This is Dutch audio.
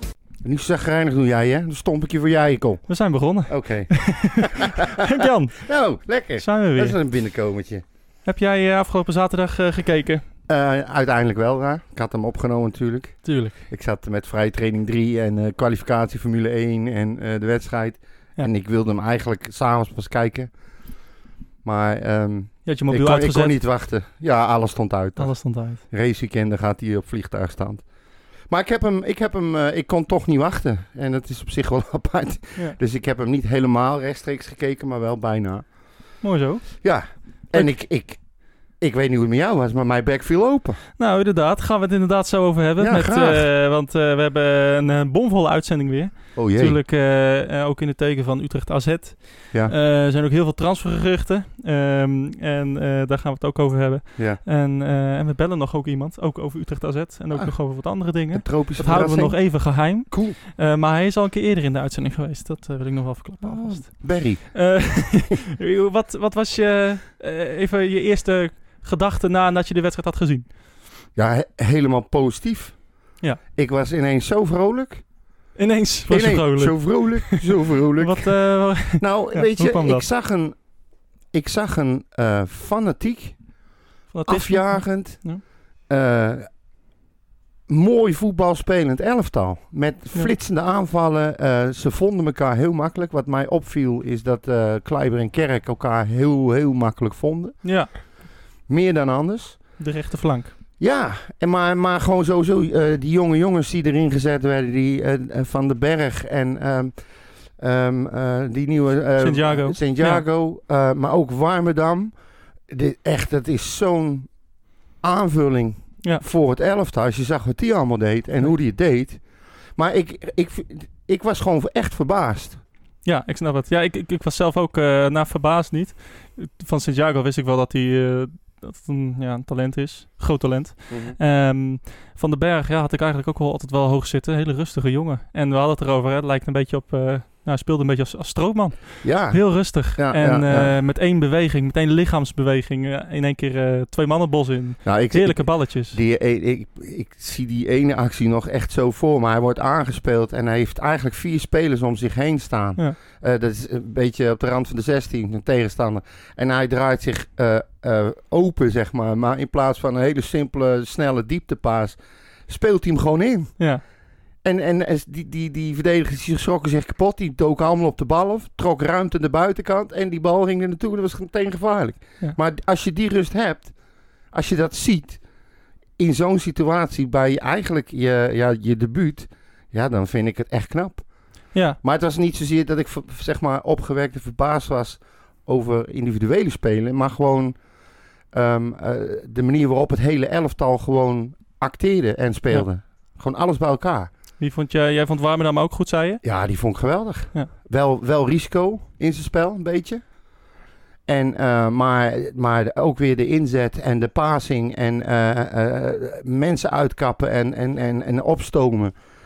Niet zo gereinigd doe jij, hè? Dan stomp ik je voor jij kop. We zijn begonnen. Oké. Jan, nou, lekker. zijn we Dat is weer. een binnenkomertje. Heb jij eh, afgelopen zaterdag eh, gekeken? Eh, uiteindelijk wel, ja. Ik had hem opgenomen natuurlijk. Tuurlijk. Ik zat met vrije training 3 en eh, kwalificatie Formule 1 en eh, de wedstrijd. Ja. En ik wilde hem eigenlijk s'avonds pas kijken. Maar ehm, Je had je ik, mobiel kon, ik uitgezet. kon niet wachten. Ja, alles stond uit. Alles stond uit. raceweekenden gaat hij op vliegtuigstand. Maar ik heb hem, ik heb hem, eh, ik kon toch niet wachten. En dat is op zich wel apart. Ja. Dus ik heb hem niet helemaal rechtstreeks gekeken, maar wel bijna. Mooi zo. Ja, en ik, ik, ik weet niet hoe het met jou was, maar mijn bek viel open. Nou, inderdaad. Gaan we het inderdaad zo over hebben. Ja, met, graag. eh, want eh, we hebben een eh, bomvolle uitzending weer. Oh jee. Natuurlijk eh, eh, ook in het teken van Utrecht AZ. Ja. Eh, er zijn ook heel veel transfergeruchten. Ehm, en eh, daar gaan we het ook over hebben. Ja. En, eh, en we bellen nog ook iemand. Ook over Utrecht AZ. En ook Ah. nog over wat andere dingen. Een tropische Dat houden we nog verrassing. even geheim. Cool. Eh, maar hij is al een keer eerder in de uitzending geweest. Dat eh, wil ik nog wel verklappen. Oh. alvast. Barry. Eh, wat, wat was je, eh, even je eerste gedachte nadat je de wedstrijd had gezien? Ja, he- helemaal positief. Ja. Ik was ineens zo vrolijk. Ineens was je Ineens vrolijk. Zo vrolijk, zo vrolijk. Wat, eh, Nou, Ja, weet hoe je, kwam ik dat? zag een, ik zag een eh, fanatiek, fanatisme? afjagend, Ja. eh, mooi voetbalspelend elftal. Met Ja. flitsende aanvallen. eh, ze vonden elkaar heel makkelijk. Wat mij opviel is dat eh Kleiber en Kerk elkaar heel, heel makkelijk vonden. Ja, Meer dan anders. de rechte flank. Ja, en maar, maar gewoon sowieso eh, die jonge jongens die erin gezet werden. Die eh, eh, Van de Berg en ehm, ehm, eh, die nieuwe... eh, Santiago. Santiago, eh, maar ook Warmerdam. Dit, echt, dat is zo'n aanvulling Ja. voor het elftal. Als je zag wat die allemaal deed en hoe die het deed. Maar ik, ik, ik was gewoon echt verbaasd. Ja, ik snap het. Ja, ik, ik, ik was zelf ook eh na verbaasd niet. Van Santiago wist ik wel dat hij eh, dat het een, ja, een talent is. Groot talent. Mhm. Ehm, van den Berg ja, had ik eigenlijk ook wel altijd wel hoog zitten. Hele rustige jongen. En we hadden het erover. hè, Het lijkt een beetje op... eh, nou, hij speelde een beetje als, als stroopman. Ja, Heel rustig. Ah. Ja, en ja, ja. eh, met één beweging, met één lichaamsbeweging, eh, in één keer eh, twee mannen bos in. nou, ik, Heerlijke balletjes. Die, eh, ik, ik, ik zie die ene actie nog echt zo voor me. Hij wordt aangespeeld en hij heeft eigenlijk vier spelers om zich heen staan. Ja. Eh, dat is een beetje op de rand van de 16, een tegenstander. En hij draait zich eh, eh, open, zeg maar. Maar in plaats van een hele simpele, snelle dieptepaas, speelt hij hem gewoon in. ja. En, en eh, die, die, die verdedigers die schrokken zich kapot. Die doken allemaal op de bal af, trok ruimte aan de buitenkant en die bal ging er naartoe. Dat was meteen gevaarlijk. Ja. Maar als je die rust hebt, als je dat ziet in zo'n situatie bij eigenlijk je, ja, je debuut, ja, dan vind ik het echt knap. ja, Maar het was niet zozeer dat ik v- zeg maar opgewekt en verbaasd was over individuele spelen, maar gewoon ehm, eh, de manier waarop het hele elftal gewoon acteerde en speelde. Gewoon alles bij elkaar. wie vond jij, jij vond Warmerdam ook goed, zei je? Ja, die vond ik geweldig. Ja. Wel, wel risico in zijn spel, een beetje. En, eh, maar, maar ook weer de inzet en de passing en eh, eh, mensen uitkappen en, en, en, en opstomen.